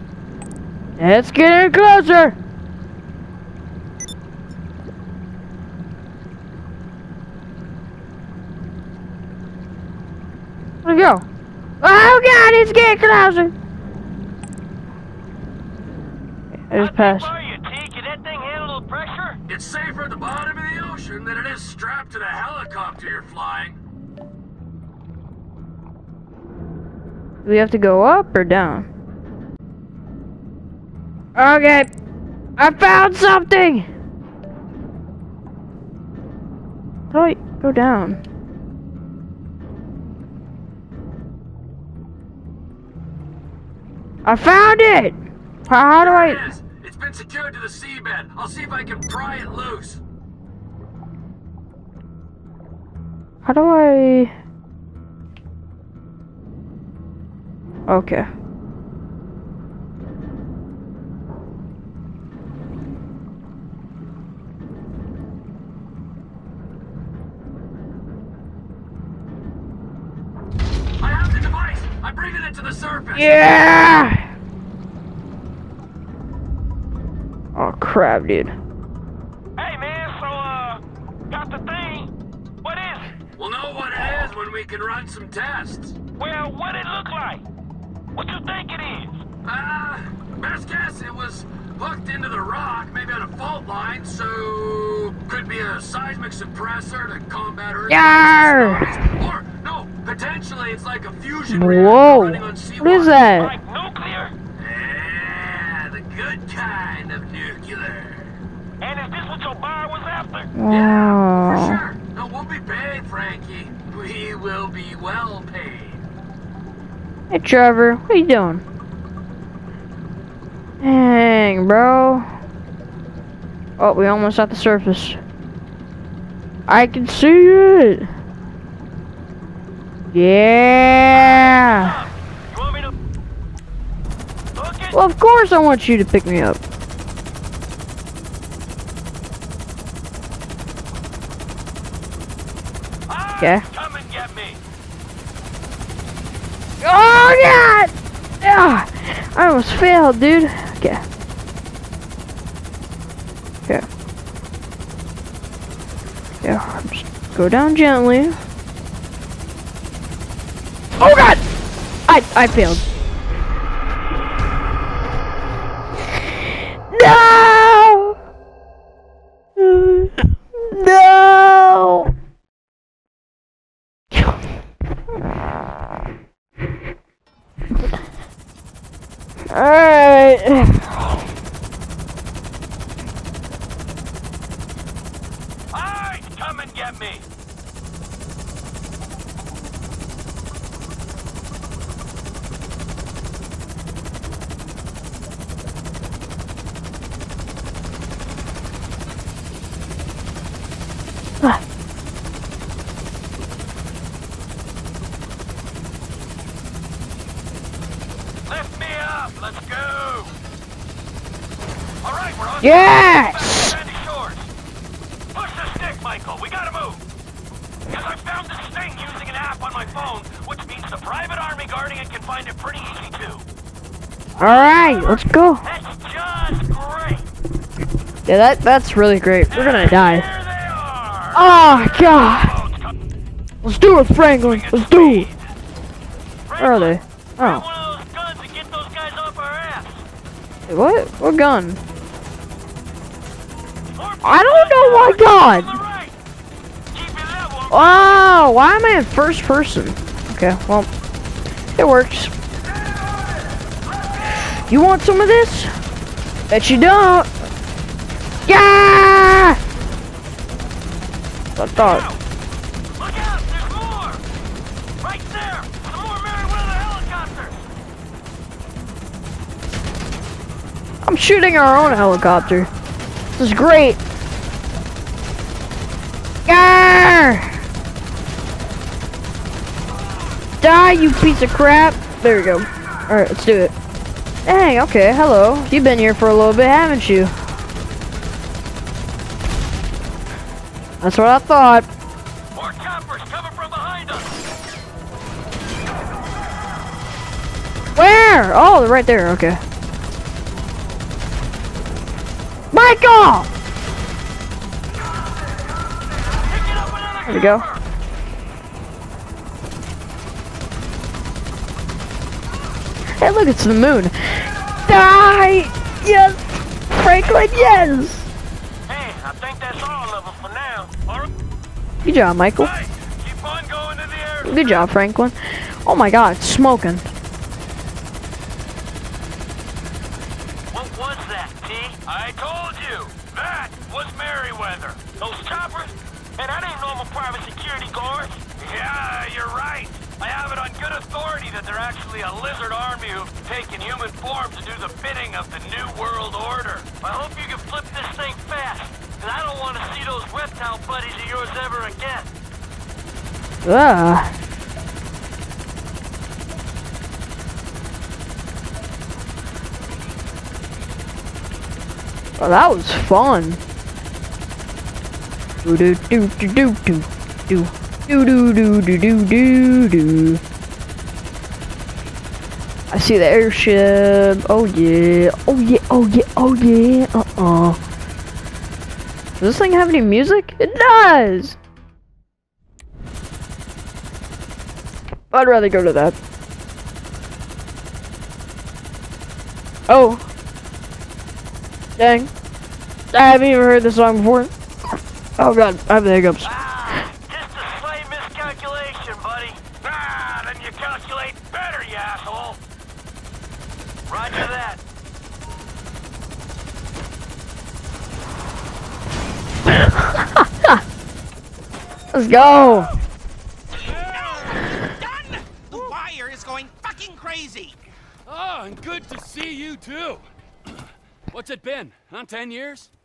It's getting closer. Go? Oh god, it's getting closer. I just passed. Are you, T? Can that thing handle the pressure? It's safer at the bottom of the ocean than it is strapped to the helicopter you're flying. Do we have to go up or down? Okay. I found something! How do I go down? I found it! How, how do I... it is. It's been secured to the seabed. I'll see if I can pry it loose. How do I... Okay. Yeah! Oh crap, dude. Hey, man, so, uh, got the thing. What is it? We'll know what it is when we can run some tests. Well, what it look like? What you think it is? Uh, best guess it was hooked into the rock, maybe on a fault line, so could be a seismic suppressor to combat earthquakes. Yarr! And tsunamis. Or no, potentially it's like a fusion Whoa! reactor running on What seawater. is that? Like nuclear? Yeah, the good kind of nuclear. And is this what your buyer was after? Yeah, for Oh. sure. No, we'll be paid, Frankie. We will be well paid. Hey Trevor, what are you doing? Dang, bro. Oh, we almost at the surface. I can see it. Yeah. Well, of course I want you to pick me up. Okay. Come and get me. Oh god! Ah, I almost failed, dude. Okay. Okay. Yeah, just go down gently. Oh god! I I failed. No! No! Alright. Alright, come and get me. Lift me up. Let's go. All right, we're on. Yes! Back to Sandy Shores. Push the stick, Michael. We gotta move. Because I found this thing using an app on my phone, which means the private army guarding it can find it pretty easy too. Alright, let's go. Yeah, that that's really great. We're gonna die. Oh god! Let's do it, Franklin! Let's do it! Where are they? Oh. ass. What? What gun? I don't know my level. Oh, why am I in first person? Okay, well, it works. You want some of this? Bet you don't. Yeah! I thought. Look out! There's more! Right there! Some more Merryweather helicopters! I'm shooting our own helicopter. This is great. Yeah! Die, you piece of crap. There we go. Alright, let's do it. Dang, okay, hello. You've been here for a little bit, haven't you? That's what I thought. More choppers coming from behind us! Where? Oh, they're right there. Okay. Michael! There we go. Hey, look, it's the moon. Die! Yes! Franklin, yes! Hey, I think that's all of them for now. Right, Good job, Michael. keep on going to the air. Good job, Franklin. Oh my god, smoking. What was that, T? I told you. That was Merryweather. Those choppers? And that ain't normal private security guards. Yeah, you're right. I have it on good authority that they're actually a lizard army who've taken human form to do the bidding of the New World Order. I hope you can flip this thing fast, because I don't want to see those reptile buddies of yours ever again. Ah. Well, that was fun. Do do do do do do do do do do do do do. I see the airship. Oh yeah. Oh yeah. Oh yeah. Oh yeah. Uh uh. Does this thing have any music? It does. I'd rather go to that. Oh. Dang. I haven't even heard this song before. Oh god, I have the hiccups. Ah, just a slight miscalculation, buddy. Ah, then you calculate better, you asshole. Roger that. Let's go. Done! The wire is going fucking crazy! Oh, and good to see you too. What's it been? Huh? Ten years?